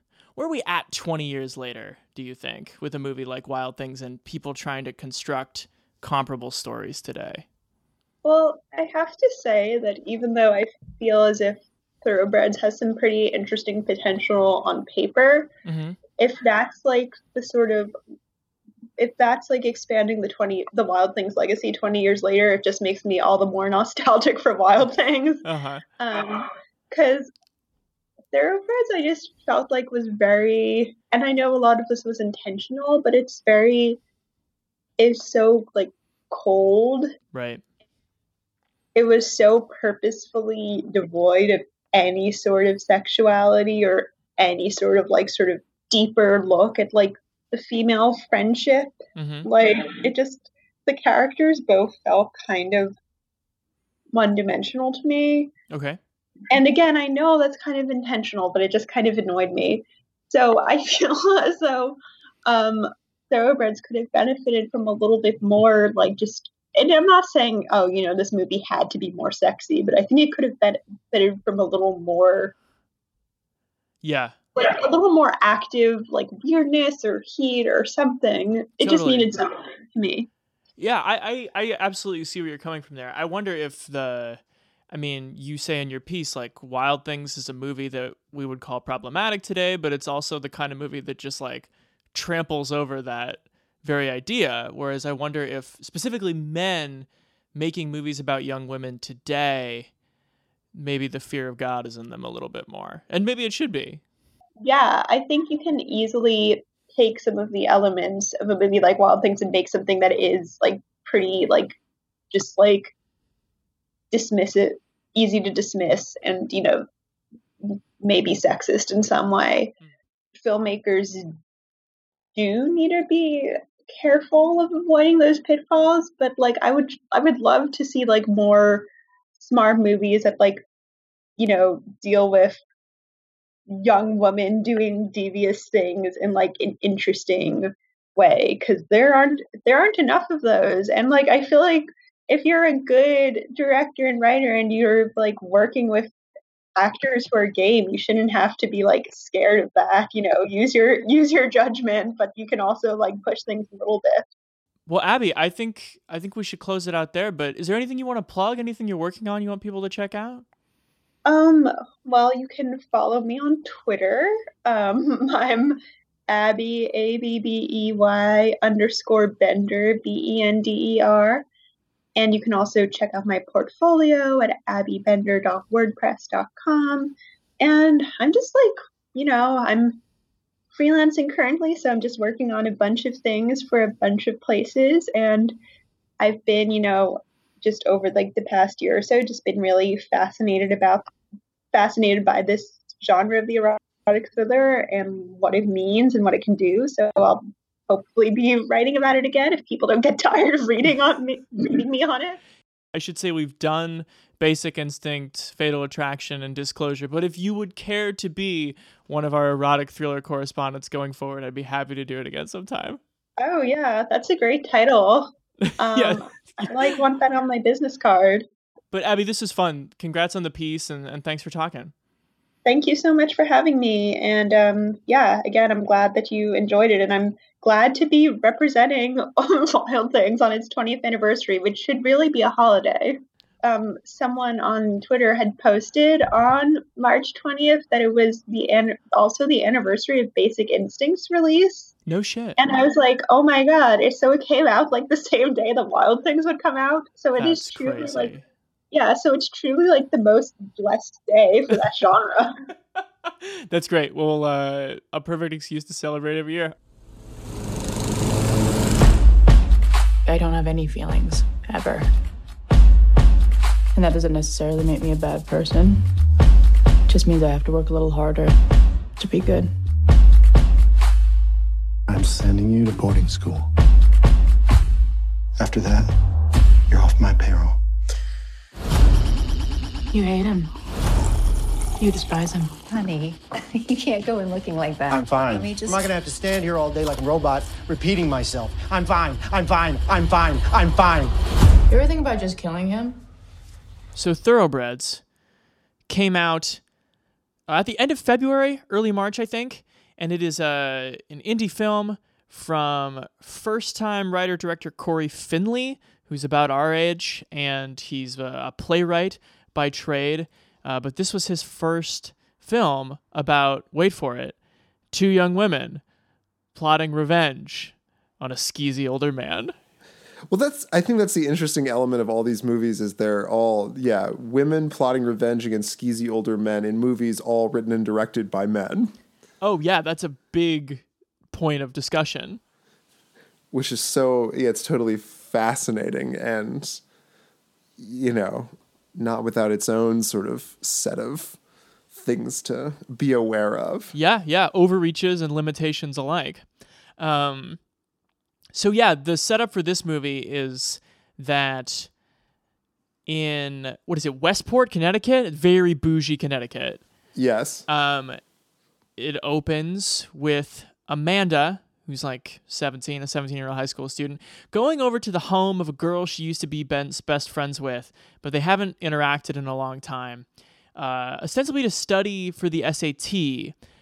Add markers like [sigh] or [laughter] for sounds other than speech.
where are we at 20 years later, do you think, with a movie like Wild Things and people trying to construct comparable stories today? Well, I have to say that even though I feel as if Thoroughbreds has some pretty interesting potential on paper, Mm-hmm. if that's like the sort of if that's like expanding the 20 the wild things legacy 20 years later it just makes me all the more [laughs] nostalgic for wild things Uh-huh. um because thoroughbreds i just felt like was very and i know a lot of this was intentional but it's very it's so like cold Right. It was so purposefully devoid of any sort of sexuality or any sort of like sort of deeper look at like the female friendship Mm-hmm. like it just the characters both felt kind of one dimensional to me Okay. and again i know that's kind of intentional but it just kind of annoyed me so i feel [laughs] as though um thoroughbreds could have benefited from a little bit more like just and i'm not saying oh you know this movie had to be more sexy but i think it could have benefited from a little more Yeah. like a little more active like weirdness or heat or something it just needed something to me Yeah, I, I, I absolutely see where you're coming from there. I wonder if the I mean, you say in your piece like Wild Things is a movie that we would call problematic today, but it's also the kind of movie that just like tramples over that very idea. Whereas I wonder if specifically men making movies about young women today, maybe the fear of God is in them a little bit more. And maybe it should be. yeah i think you can easily take some of the elements of a movie like wild things and make something that is like pretty like just like dismiss it easy to dismiss and you know maybe sexist in some way. Hmm. Filmmakers do need to be careful of avoiding those pitfalls, but like I would I would love to see like more smart movies that like you know deal with young women doing devious things in like an interesting way because there aren't there aren't enough of those. And like i feel like if you're a good director and writer and you're like working with actors who are game you shouldn't have to be like scared of that you know use your use your judgment but you can also like push things a little bit. Well abby i think i think we should close it out there but is there anything you want to plug? Anything you're working on you want people to check out? Um well you can follow me on twitter. Um [laughs] i'm abby a b b e y underscore bender b e n d e r and you can also check out my portfolio at abbybender.wordpress.com. And I'm just like, you know, I'm freelancing currently, so I'm just working on a bunch of things for a bunch of places. And I've been, you know, just over like the past year or so, just been really fascinated about, fascinated by this genre of the erotic thriller and what it means and what it can do. So I'll hopefully be writing about it again if people don't get [laughs] tired of reading on me, reading me on it. I should say we've done Basic Instinct, Fatal Attraction, and Disclosure. But if you would care to be one of our erotic thriller correspondents going forward, I'd be happy to do it again sometime. Oh yeah, that's a great title. [laughs] Um, yeah. I like want that on my business card. But Abby, this is fun. Congrats on the piece, and, and thanks for talking thank you so much for having me. And um, yeah, again, I'm glad that you enjoyed it. And I'm glad to be representing [laughs] Wild Things on its 20th anniversary, which should really be a holiday. Um, someone on Twitter had posted on March 20th that it was the an- also the anniversary of Basic Instinct's release. No shit. And I was like, oh my god! It, so it came out like the same day the Wild Things would come out. So it That's is like yeah, so it's truly like the most blessed day for that genre. [laughs] That's great. Well, uh, a perfect excuse to celebrate every year. I don't have any feelings, ever. And that doesn't necessarily make me a bad person. It just means I have to work a little harder to be good. I'm sending you to boarding school. After that, you're off my payroll. You hate him. You despise him. Honey, [laughs] you can't go in looking like that. I'm fine. Just... I'm not gonna have to stand here all day like a robot repeating myself. I'm fine. I'm fine. I'm fine. I'm fine. You ever think about just killing him? So Thoroughbreds came out uh, at the end of February, early March, I think, and it is uh, an indie film from first-time writer-director Cory Finley, who's about our age, and he's a playwright by trade, uh, but this was his first film about, wait for it, two young women plotting revenge on a skeezy older man. Well, that's I think that's the interesting element of all these movies is they're all yeah women plotting revenge against skeezy older men in movies all written and directed by men. Oh yeah, that's a big point of discussion. Which is so yeah, it's totally fascinating and you know not without its own sort of set of things to be aware of. Yeah, yeah, overreaches and limitations alike. Um, so yeah, the setup for this movie is that in what is it, Westport, Connecticut, very bougie Connecticut. Yes. Um, it opens with Amanda, who's like 17, a 17 year old high school student, going over to the home of a girl she used to be Ben's best friends with, but they haven't interacted in a long time, uh, ostensibly to study for the SAT.